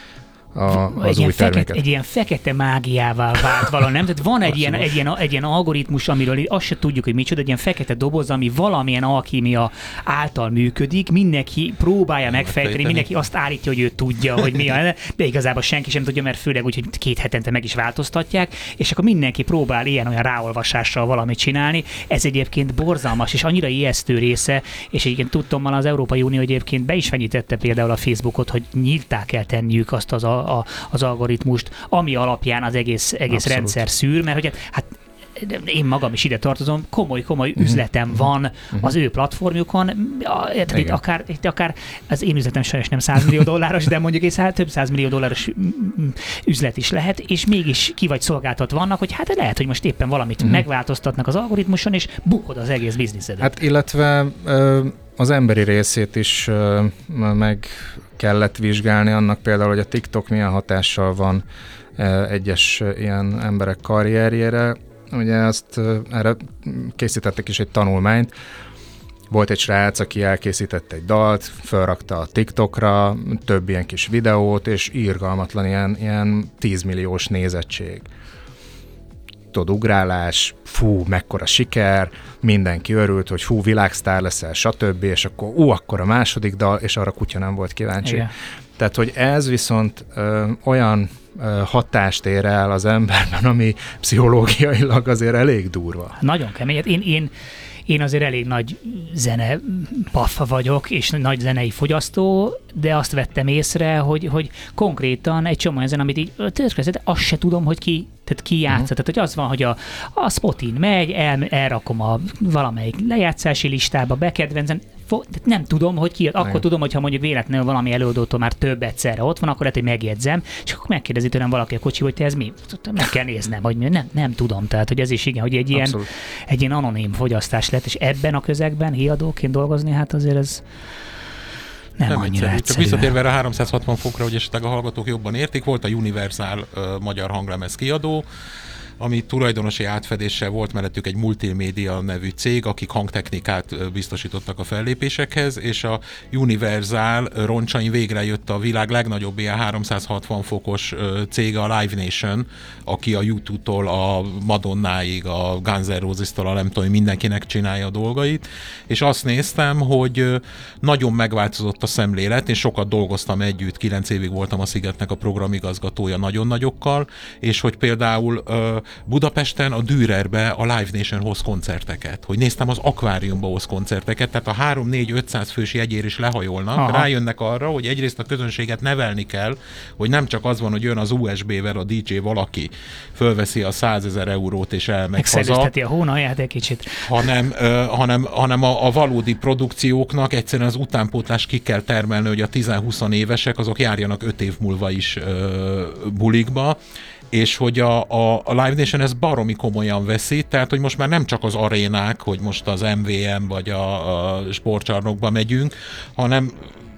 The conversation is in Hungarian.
a, az egy, új ilyen fekete, terméket. egy ilyen fekete mágiává vált valami, nem? Tehát van egy ilyen, egy, ilyen, egy ilyen algoritmus, amiről azt se tudjuk, hogy micsoda, egy ilyen fekete doboz, ami valamilyen alkímia által működik, mindenki próbálja megfejteni, mindenki azt állítja, hogy ő tudja, hogy mi a, de igazából senki sem tudja, mert főleg úgy, hogy két hetente meg is változtatják, és akkor mindenki próbál ilyen-olyan ráolvasással valamit csinálni. Ez egyébként borzalmas, és annyira ijesztő része, és egyébként tudtam, az Európai Unió egyébként be is fenyítette például a Facebookot, hogy nyíltá kell tenniük azt az, a, a, az algoritmust, ami alapján az egész, egész Abszolút. rendszer szűr, mert hogy hát én magam is ide tartozom, komoly-komoly Mhm. üzletem van az ő platformjukon, érted, itt akár, itt akár az én üzletem sajnos nem 100 millió dolláros, de mondjuk egy több 100 millió dolláros üzlet is lehet, és mégis ki vagy szolgáltatva vannak, hogy hát lehet, hogy most éppen valamit Mhm. megváltoztatnak az algoritmuson, és bukod az egész bizniszed. Hát illetve az emberi részét is meg kellett vizsgálni annak például, hogy a TikTok milyen hatással van ö, egyes ö, ilyen emberek karrierjére. Ugye azt ö, erre készítettek is egy tanulmányt, volt egy srác, aki elkészített egy dalt, felrakta a TikTokra, több ilyen kis videót, és írgalmatlan ilyen, ilyen 10 milliós nézettség. Tudod, ugrálás, fú, mekkora siker, mindenki örült, hogy fú, világsztár leszel, stb. És akkor, ú, akkor a második dal, és arra kutya nem volt kíváncsi. Igen. Tehát, hogy ez viszont ö, olyan ö, hatást ér el az emberben, ami pszichológiailag azért elég durva. Nagyon kemény. Hát Én, én, én azért elég nagy zene paffa vagyok, és nagy zenei fogyasztó, de azt vettem észre, hogy, hogy konkrétan egy csomó ezen, amit így történet, azt se tudom, hogy ki tehát ki játszott. Uh-huh. Tehát, hogy az van, hogy a, a spotin megy, el, elrakom a valamelyik lejátszási listába, bekedvencem, nem tudom, hogy ki, akkor Igen. tudom, hogyha mondjuk véletlenül valami előadótól már több egyszerre ott van, akkor lehet, hogy megjegyzem, és akkor megkérdezi tőlem valaki a kocsi, hogy te ez mi? Meg kell néznem, hogy nem, nem tudom. Tehát, hogy ez is igen, hogy egy ilyen, egy ilyen anonim fogyasztás lett, és ebben a közegben hiadóként dolgozni, hát azért ez nem, nem annyira egyszerű. Csak visszatérve a 360 fokra, hogy esetleg a hallgatók jobban értik, volt a Universal uh, magyar hanglemez kiadó, ami tulajdonosi átfedéssel volt mellettük egy multimédia nevű cég, akik hangtechnikát biztosítottak a fellépésekhez, és a Universal roncsain végre jött a világ legnagyobb ilyen 360 fokos cége, a Live Nation, aki a YouTube-tól a Madonnáig, a Guns N' Roses-tól a nem tudom, mindenkinek csinálja a dolgait, és azt néztem, hogy nagyon megváltozott a szemlélet, én sokat dolgoztam együtt, kilenc évig voltam a Szigetnek a programigazgatója nagyon nagyokkal, és hogy például Budapesten a Dürerbe a Live Nation hoz koncerteket, hogy néztem az akváriumba hoz koncerteket, tehát a 3-4-500 fős jegyér is lehajolnak, Aha. rájönnek arra, hogy egyrészt a közönséget nevelni kell, hogy nem csak az van, hogy jön az USB-vel a DJ valaki, fölveszi a 100 ezer eurót és elmegy haza. a hónaját egy kicsit. Hanem, ö, hanem, hanem a, a valódi produkcióknak egyszerűen az utánpótlás ki kell termelni, hogy a 10-20 évesek azok járjanak 5 év múlva is ö, bulikba, és hogy a, a, a Live Nation ez baromi komolyan veszi, tehát hogy most már nem csak az arénák, hogy most az MVM vagy a, a sportcsarnokba megyünk, hanem